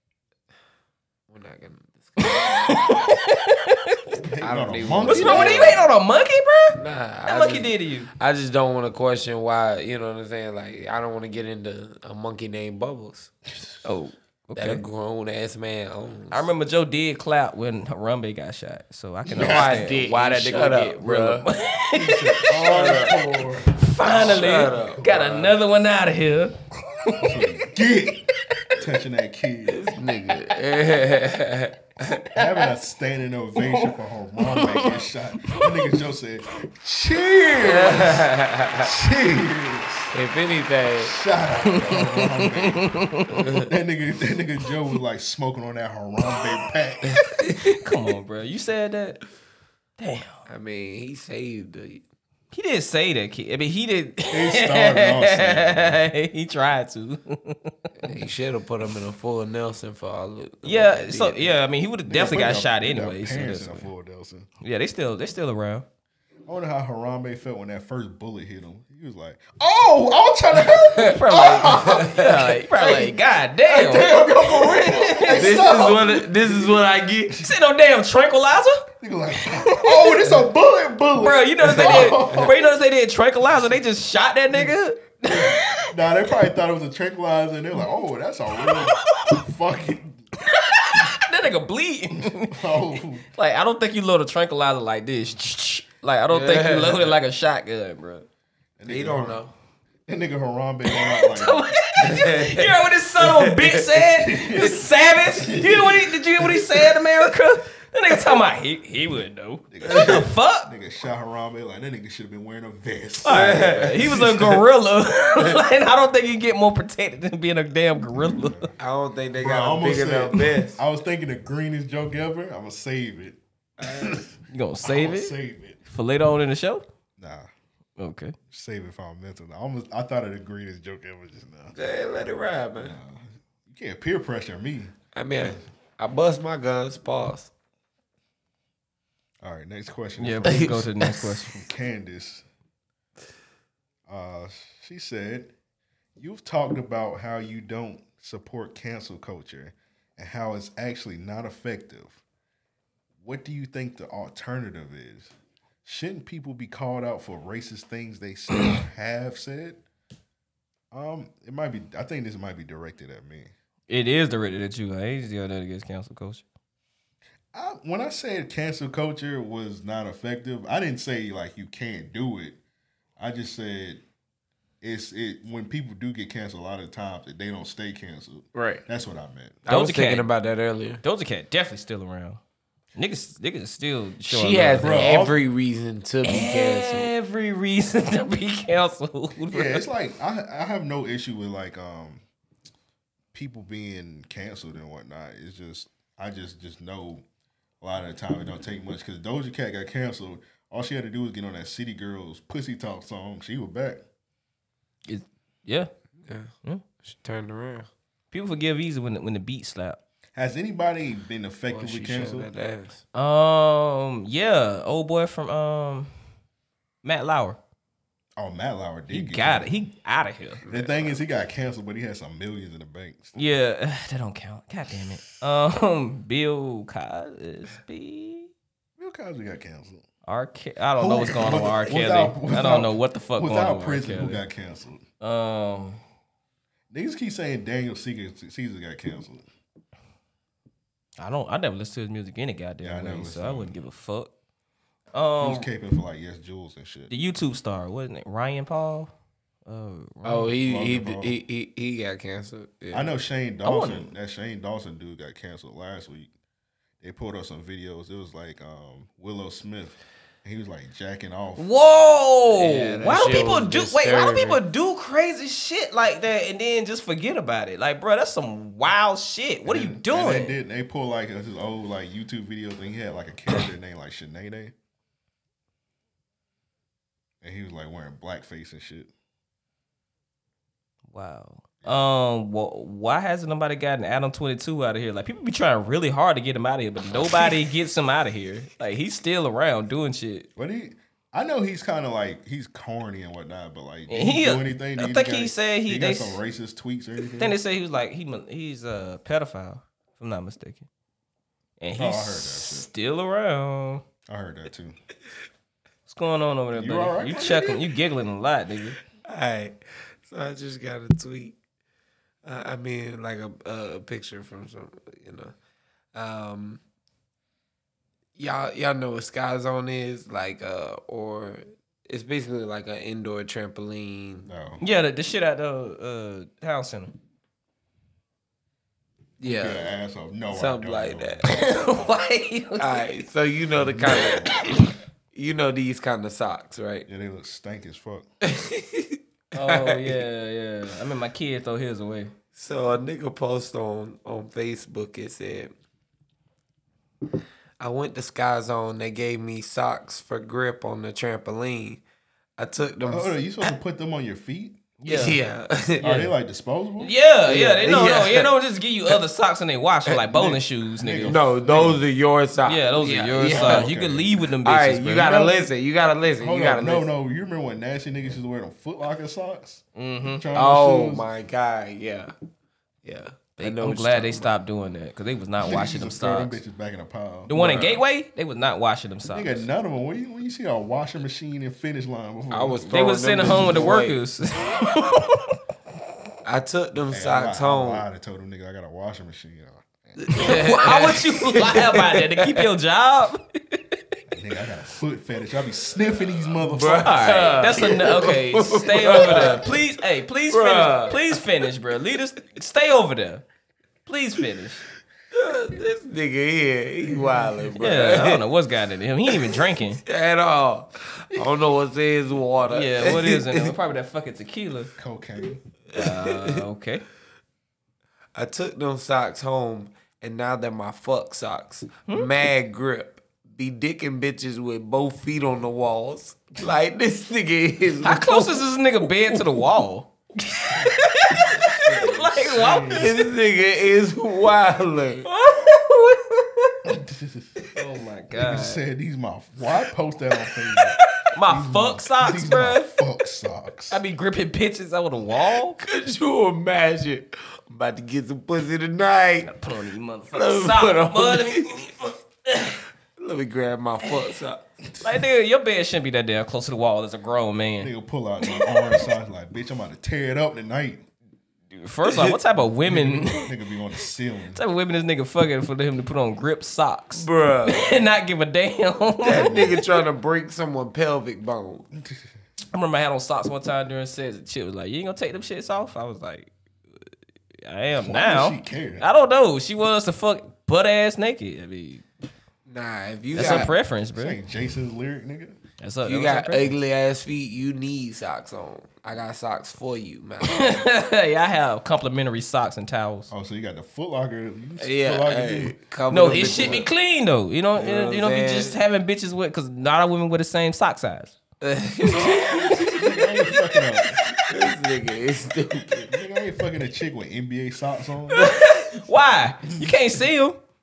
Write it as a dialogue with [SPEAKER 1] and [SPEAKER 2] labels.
[SPEAKER 1] We're not gonna. Discuss.
[SPEAKER 2] Hating
[SPEAKER 1] I don't
[SPEAKER 2] on a
[SPEAKER 1] even-
[SPEAKER 2] monkey.
[SPEAKER 3] What's wrong with you? You ain't on a monkey,
[SPEAKER 1] Nah,
[SPEAKER 3] bro. That
[SPEAKER 1] I
[SPEAKER 3] monkey
[SPEAKER 1] just,
[SPEAKER 3] did to you.
[SPEAKER 1] I just don't want to question why. You know what I'm saying? Like, I don't want to get into a monkey named Bubbles.
[SPEAKER 3] Oh,
[SPEAKER 1] That a
[SPEAKER 3] okay.
[SPEAKER 1] grown ass man owns.
[SPEAKER 3] I remember Joe did clap when Harambe got shot, so I can
[SPEAKER 1] No, I
[SPEAKER 3] understand
[SPEAKER 1] didn't.
[SPEAKER 3] why that nigga
[SPEAKER 1] Shut
[SPEAKER 3] get
[SPEAKER 1] up,
[SPEAKER 3] real.
[SPEAKER 2] Hardcore.
[SPEAKER 3] Finally,
[SPEAKER 1] Shut up,
[SPEAKER 3] got another one out of here.
[SPEAKER 2] get touching that kid.
[SPEAKER 1] nigga.
[SPEAKER 2] Having a standing ovation for her mom that get shot. That nigga Joe said, "Cheers, cheers."
[SPEAKER 1] if anything,
[SPEAKER 2] Shout out to Harambe. that nigga, that nigga Joe was like smoking on that Harambe pack.
[SPEAKER 3] Come on, bro. You said that. Damn.
[SPEAKER 1] I mean, he saved the.
[SPEAKER 3] He didn't say that kid. I mean, he did.
[SPEAKER 2] He started off saying,
[SPEAKER 3] he tried to.
[SPEAKER 1] He should have put him in a full Nelson for all of.
[SPEAKER 3] yeah. So yeah, I mean, he would have definitely got
[SPEAKER 2] Their-
[SPEAKER 3] shot
[SPEAKER 2] their
[SPEAKER 3] anyway. So
[SPEAKER 2] parents
[SPEAKER 3] that's-
[SPEAKER 2] in a full Nelson.
[SPEAKER 3] yeah, they still they still around.
[SPEAKER 2] I wonder how Harambe felt when that first bullet hit him. He was like, "Oh, I was trying to help." you."
[SPEAKER 3] Probably, like, yeah, like, probably like, God damn.
[SPEAKER 1] This is what. This is what I get.
[SPEAKER 3] Sit no damn tranquilizer,
[SPEAKER 2] Nigga like, "Oh, this a bullet, bullet."
[SPEAKER 3] bro. You notice they did, bro. You notice they did tranquilizer. They just shot that nigga.
[SPEAKER 2] Nah, they probably thought it was a tranquilizer, and they were like, "Oh, that's a real fucking
[SPEAKER 3] That nigga bleeding.
[SPEAKER 2] oh."
[SPEAKER 3] like I don't think you load a tranquilizer like this. Like I don't think you load it like a shotgun, bro.
[SPEAKER 1] He don't know.
[SPEAKER 2] That nigga Harambe went out like,
[SPEAKER 3] you heard what this son of a bitch said? This savage. You hear what he did? You hear what he said, America? That nigga talking about he he wouldn't know. What the fuck?
[SPEAKER 2] nigga shot Harambe like that nigga should have been wearing a vest.
[SPEAKER 3] He was a gorilla, and I don't think you get more protected than being a damn gorilla.
[SPEAKER 1] I don't think they
[SPEAKER 2] Bro, I
[SPEAKER 1] got him big
[SPEAKER 2] almost
[SPEAKER 1] enough
[SPEAKER 2] said,
[SPEAKER 1] best.
[SPEAKER 2] I was thinking the greenest joke ever. I'm gonna save it.
[SPEAKER 3] You gonna save
[SPEAKER 2] I'ma
[SPEAKER 3] it
[SPEAKER 2] Save it.
[SPEAKER 3] for later on in the show?
[SPEAKER 2] Nah.
[SPEAKER 3] Okay.
[SPEAKER 2] Save it for our mental. I almost I thought of the greenest joke ever just now.
[SPEAKER 1] Hey, let it ride, man.
[SPEAKER 2] You can't peer pressure me.
[SPEAKER 1] I mean, I bust my guns. Pause.
[SPEAKER 2] All right, next question.
[SPEAKER 3] Yeah, please go to the next question.
[SPEAKER 2] From Candace. Uh, she said, You've talked about how you don't support cancel culture and how it's actually not effective. What do you think the alternative is? Shouldn't people be called out for racist things they say or have said? Um, it might be. I think this might be directed at me.
[SPEAKER 3] It is directed at you. I hate the other against council culture.
[SPEAKER 2] I, when I said cancel culture was not effective, I didn't say like you can't do it. I just said it's it when people do get canceled. A lot of times that they don't stay canceled.
[SPEAKER 3] Right.
[SPEAKER 2] That's what I meant.
[SPEAKER 1] I was thinking about that earlier.
[SPEAKER 3] Doja Cat definitely still around. Niggas, niggas still. showing
[SPEAKER 1] She has
[SPEAKER 3] love, bro.
[SPEAKER 1] every reason to be canceled.
[SPEAKER 3] Every reason to be canceled. bro.
[SPEAKER 2] Yeah, it's like I I have no issue with like um people being canceled and whatnot. It's just I just just know a lot of the time it don't take much because Doja Cat got canceled. All she had to do was get on that City Girls Pussy Talk song. She was back.
[SPEAKER 3] yeah.
[SPEAKER 1] Yeah.
[SPEAKER 2] Hmm?
[SPEAKER 3] Yeah.
[SPEAKER 1] She turned around.
[SPEAKER 3] People forgive easy when the, when the beat slap.
[SPEAKER 2] Has anybody been
[SPEAKER 1] Boy,
[SPEAKER 2] effectively
[SPEAKER 1] she showed
[SPEAKER 2] canceled?
[SPEAKER 1] that ass.
[SPEAKER 3] Um, yeah, old boy from um Matt Lauer.
[SPEAKER 2] Oh, Matt Lauer did.
[SPEAKER 3] He
[SPEAKER 2] get
[SPEAKER 3] got it.
[SPEAKER 2] canceled.
[SPEAKER 3] He out of here.
[SPEAKER 2] The thing is, he got canceled, but he had some millions in the banks.
[SPEAKER 3] Yeah, that don't count. God damn it. Um, Bill Cosby.
[SPEAKER 2] Bill Cosby got canceled.
[SPEAKER 3] R. Ke- I don't know what's going on with R. Kelly.
[SPEAKER 2] Without-
[SPEAKER 3] I
[SPEAKER 2] without-
[SPEAKER 3] don't know what the fuck going on
[SPEAKER 2] Without
[SPEAKER 3] with
[SPEAKER 2] prison,
[SPEAKER 3] R.
[SPEAKER 2] who
[SPEAKER 3] Kelly.
[SPEAKER 2] got canceled?
[SPEAKER 3] um,
[SPEAKER 2] Niggas keep saying Daniel Caesar, Caesar got canceled.
[SPEAKER 3] I don't. I never listened to his music any goddamn
[SPEAKER 2] Yeah, I never
[SPEAKER 3] way, so
[SPEAKER 2] listened
[SPEAKER 3] I
[SPEAKER 2] to
[SPEAKER 3] wouldn't give a fuck.
[SPEAKER 2] he
[SPEAKER 3] Um,
[SPEAKER 2] was caping for like yes, jewels and shit.
[SPEAKER 3] the YouTube star wasn't it Ryan Paul? Uh,
[SPEAKER 1] Oh, he he,
[SPEAKER 2] Logan Paul.
[SPEAKER 1] he he he got canceled. Yeah.
[SPEAKER 2] I know Shane
[SPEAKER 3] I wanna-
[SPEAKER 2] Dawson. That Shane Dawson dude got canceled last week. They pulled up some videos. It was like um, Willow Smith. He was like jacking off.
[SPEAKER 3] Whoa!
[SPEAKER 1] Yeah, that
[SPEAKER 3] why do
[SPEAKER 1] shit
[SPEAKER 3] people
[SPEAKER 1] was
[SPEAKER 3] do wait? Why do
[SPEAKER 1] disturbing.
[SPEAKER 3] people do crazy shit like that and then just forget about it? Like, bro, that's some wild shit. What are you
[SPEAKER 2] And then- and
[SPEAKER 3] doing?
[SPEAKER 2] They, did, they pulled like his old like YouTube video thing. He had like a character named like Sinead. And he was like wearing blackface and shit.
[SPEAKER 3] Wow. Um. wh- why hasn't nobody gotten Adam Twenty Two out of here? Like, people be trying really hard to get him out of here, but nobody gets him out of here. Like, he's still around doing shit.
[SPEAKER 2] But he, I know he's kind of like he's corny and whatnot. But like, did
[SPEAKER 3] And
[SPEAKER 2] he
[SPEAKER 3] he-
[SPEAKER 2] do anything?
[SPEAKER 3] I
[SPEAKER 2] Did
[SPEAKER 3] think
[SPEAKER 2] got-
[SPEAKER 3] he said he-
[SPEAKER 2] got
[SPEAKER 3] they-
[SPEAKER 2] some racist tweets or anything.
[SPEAKER 3] Then they say he was like he ma- he's a pedophile, if I'm not mistaken, and
[SPEAKER 2] Oh, I
[SPEAKER 3] he's
[SPEAKER 2] heard that shit.
[SPEAKER 3] still around.
[SPEAKER 2] I heard that too.
[SPEAKER 3] What's going on over there,
[SPEAKER 2] You
[SPEAKER 3] buddy?
[SPEAKER 2] all right,
[SPEAKER 3] you
[SPEAKER 2] my
[SPEAKER 3] chuckling,
[SPEAKER 2] nigga?
[SPEAKER 3] you giggling a lot, nigga.
[SPEAKER 1] All right. So I just got a tweet. Uh, I mean, like a, a a picture from some, you know. Um, y'all, y'all know what Sky Zone is, like, uh, or it's basically like an indoor trampoline.
[SPEAKER 2] No.
[SPEAKER 3] Yeah, the, the shit at the uh, town center.
[SPEAKER 2] Yeah,
[SPEAKER 1] Yeah,
[SPEAKER 2] asshole. No, I
[SPEAKER 1] something
[SPEAKER 2] don't
[SPEAKER 1] like
[SPEAKER 2] know.
[SPEAKER 1] that.
[SPEAKER 3] Why? you-
[SPEAKER 1] All right, so you know the kind of, you know these kind of socks, right?
[SPEAKER 2] Yeah, they look stank as fuck.
[SPEAKER 3] Oh yeah, yeah. I mean, my kid throw his away.
[SPEAKER 1] So a nigga post on on Facebook it said, "I went to Sky Zone. They gave me socks for grip on the trampoline. I took them.
[SPEAKER 2] Oh, no, you supposed to put them on your feet?
[SPEAKER 3] Yeah.
[SPEAKER 1] yeah,
[SPEAKER 2] Are they like disposable?
[SPEAKER 3] Yeah, yeah. They no,
[SPEAKER 1] Yeah.
[SPEAKER 3] no. They don't just give you other socks and they wash them like bowling shoes, nigga.
[SPEAKER 1] no, those are your socks.
[SPEAKER 3] Yeah, those are your
[SPEAKER 1] yeah.
[SPEAKER 3] socks. You
[SPEAKER 2] Okay.
[SPEAKER 3] can leave with them bitches.
[SPEAKER 1] All right,
[SPEAKER 3] bro.
[SPEAKER 1] you gotta
[SPEAKER 2] know-
[SPEAKER 1] listen. You gotta listen.
[SPEAKER 2] Hold
[SPEAKER 1] you gotta
[SPEAKER 2] on. No,
[SPEAKER 1] listen.
[SPEAKER 2] no. You remember when nasty niggas used to wear them Foot Locker socks? Mm-hmm.
[SPEAKER 1] Oh my god, yeah, yeah. I know
[SPEAKER 3] I'm
[SPEAKER 1] what you're
[SPEAKER 3] glad
[SPEAKER 1] talking
[SPEAKER 3] they stopped doing that because they was not washing them
[SPEAKER 2] Them
[SPEAKER 3] socks.
[SPEAKER 2] bitches back in a pile.
[SPEAKER 3] The one in Gateway, they was not washing them socks.
[SPEAKER 2] Nigga, none of them. When you, when you see a washing machine and finish line before,
[SPEAKER 1] about. I was.
[SPEAKER 3] They was
[SPEAKER 1] throwing them
[SPEAKER 3] sending home with the
[SPEAKER 1] bitches away.
[SPEAKER 3] workers.
[SPEAKER 1] I took them
[SPEAKER 2] Man,
[SPEAKER 1] socks
[SPEAKER 2] I, lied-
[SPEAKER 1] home.
[SPEAKER 2] I lied and told them nigga I got a washing machine. Oh, man,
[SPEAKER 3] Why would you lie about that to keep your job?
[SPEAKER 2] nigga, I got a foot fetish. I be sniffing these motherfuckers.
[SPEAKER 3] All right, that's enough. Okay, stay over there, please. Hey, please
[SPEAKER 1] Bruh.
[SPEAKER 3] finish. Please finish, bro. Lead us. Stay over there. Please finish.
[SPEAKER 1] This nigga here, he wildin', bro.
[SPEAKER 3] Yeah, I don't know what's got into him. He ain't even drinking.
[SPEAKER 1] At all. I don't know what's in his water.
[SPEAKER 3] Yeah, what is it? now? Probably that fucking tequila.
[SPEAKER 2] Cocaine.
[SPEAKER 3] Uh, okay.
[SPEAKER 1] I took them socks home, and now they're my fuck
[SPEAKER 3] Hmm?
[SPEAKER 1] socks. Mad grip. Be dicking bitches with both feet on the walls. Like this nigga is.
[SPEAKER 3] How close is this nigga bed to the wall? like why?
[SPEAKER 1] This nigga is wilding.
[SPEAKER 3] Oh my
[SPEAKER 2] Nigga
[SPEAKER 3] god.
[SPEAKER 2] said these my. Why post that on Facebook?
[SPEAKER 3] My fuck socks,
[SPEAKER 2] these
[SPEAKER 3] bruh.
[SPEAKER 2] Fuck socks.
[SPEAKER 3] I be gripping pitches over the wall.
[SPEAKER 1] Could you imagine? I'm about to get some pussy tonight.
[SPEAKER 3] Put on these
[SPEAKER 1] Let me
[SPEAKER 3] motherfucking
[SPEAKER 1] put
[SPEAKER 3] socks,
[SPEAKER 1] on
[SPEAKER 3] bud.
[SPEAKER 1] Let me grab my fuck sock.
[SPEAKER 3] Like nigga, your bed shouldn't be that damn close to the wall as a grown man.
[SPEAKER 2] Nigga pull out my orange socks like, bitch, I'm about to tear it up tonight.
[SPEAKER 3] First off, what type of women?
[SPEAKER 2] Nigga, nigga be on the ceiling.
[SPEAKER 3] type of women this nigga fucking for him to put on grip socks
[SPEAKER 1] Bruh.
[SPEAKER 3] and not give a damn. I
[SPEAKER 1] That nigga trying to break someone pelvic bone.
[SPEAKER 3] remember I had on socks one time during sex and shit was like, "You ain't gonna take them shits off?" I was like, "I am
[SPEAKER 2] Why
[SPEAKER 3] now."
[SPEAKER 2] does she care?
[SPEAKER 3] I don't know. She wants to fuck butt ass naked. I mean,
[SPEAKER 1] Nah, if you
[SPEAKER 3] that's her
[SPEAKER 1] got
[SPEAKER 3] preference,
[SPEAKER 2] This
[SPEAKER 3] bro.
[SPEAKER 2] ain't Jason's lyric, nigga.
[SPEAKER 3] That's her.
[SPEAKER 1] you
[SPEAKER 3] that
[SPEAKER 1] got ugly ass feet, you need socks on. I got socks for you, man.
[SPEAKER 3] was her preference. yeah, I have complimentary socks and towels.
[SPEAKER 2] Oh, so you got the Foot Locker. You
[SPEAKER 1] yeah,
[SPEAKER 2] Foot Locker
[SPEAKER 1] hey,
[SPEAKER 2] dude.
[SPEAKER 1] cover
[SPEAKER 3] No,
[SPEAKER 1] them
[SPEAKER 3] it
[SPEAKER 1] bitches
[SPEAKER 3] should be
[SPEAKER 1] up.
[SPEAKER 3] clean though. You know, you,
[SPEAKER 1] You know what
[SPEAKER 3] don't be
[SPEAKER 1] I'm
[SPEAKER 3] just
[SPEAKER 1] saying?
[SPEAKER 3] having bitches with because not all women wear the same sock size.
[SPEAKER 2] Nigga, I ain't fucking a-
[SPEAKER 1] This nigga is stupid.
[SPEAKER 2] nigga, I ain't fucking a chick with NBA socks on.
[SPEAKER 3] Why? You can't see them.